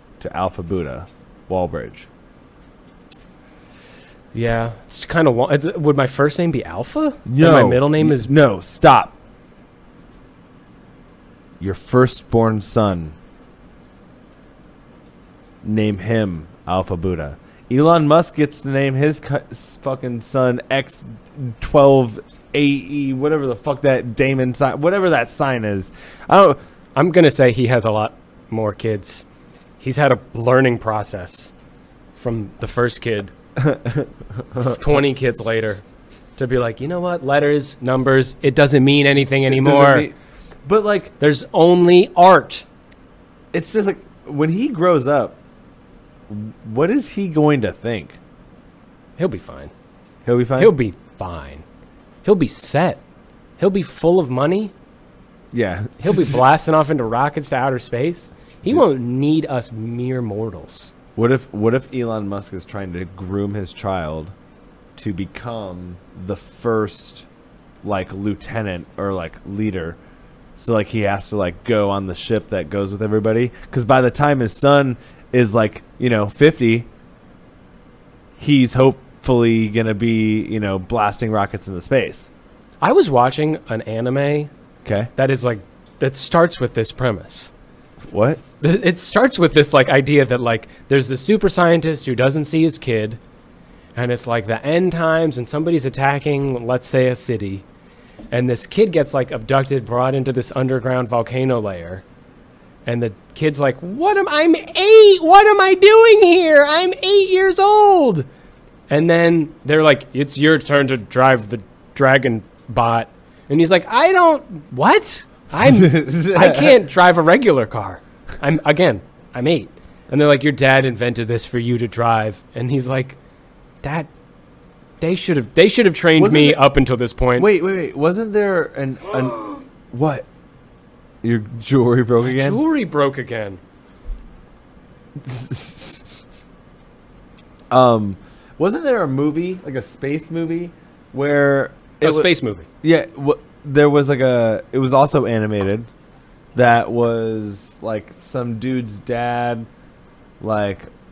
to Alpha Buddha Wallbridge. Yeah, it's kind of long. it's- Would my first name be Alpha? And my middle name y- is no. Stop. Your firstborn son. Name him Alpha Buddha. Elon Musk gets to name his cu- s- fucking son X twelve AE whatever the fuck that Damon sign whatever that sign is. I don't. I'm going to say he has a lot more kids. He's had a learning process from the first kid, 20 kids later, to be like, you know what? Letters, numbers, it doesn't mean anything anymore. doesn't mean- But like There's only art. it's just like when he grows up, what is he going to think? He'll be fine. He'll be fine. He'll be fine. He'll be set. He'll be full of money. yeah. He'll be blasting off into rockets to outer space. He won't need us mere mortals. What if what if Elon Musk is trying to groom his child to become the first like lieutenant or like leader? So like he has to like go on the ship that goes with everybody cuz by the time his son is like, you know, 50, he's hope fully gonna be you know blasting rockets into space. I was watching an anime Okay, that is like that starts with this premise. what? Th- it starts with this like idea that like there's this super scientist who doesn't see his kid and it's like the end times and somebody's attacking let's say a city and this kid gets like abducted brought into this underground volcano layer and the kid's like what am i'm eight what am i doing here i'm eight years old and then they're like it's your turn to drive the dragon bot and he's like i don't what i'm I can't drive a regular car. I'm again, I'm eight. And they're like, Your dad invented this for you to drive and he's like, That they should have they should have trained Wasn't me it- up until this point. Wait, wait, wait. Wasn't there an an what? Your jewelry broke again. jewelry broke again. um, wasn't there a movie like a space movie where A wa- space movie. Yeah, w- there was like a. It was also animated. That was like some dude's dad, like,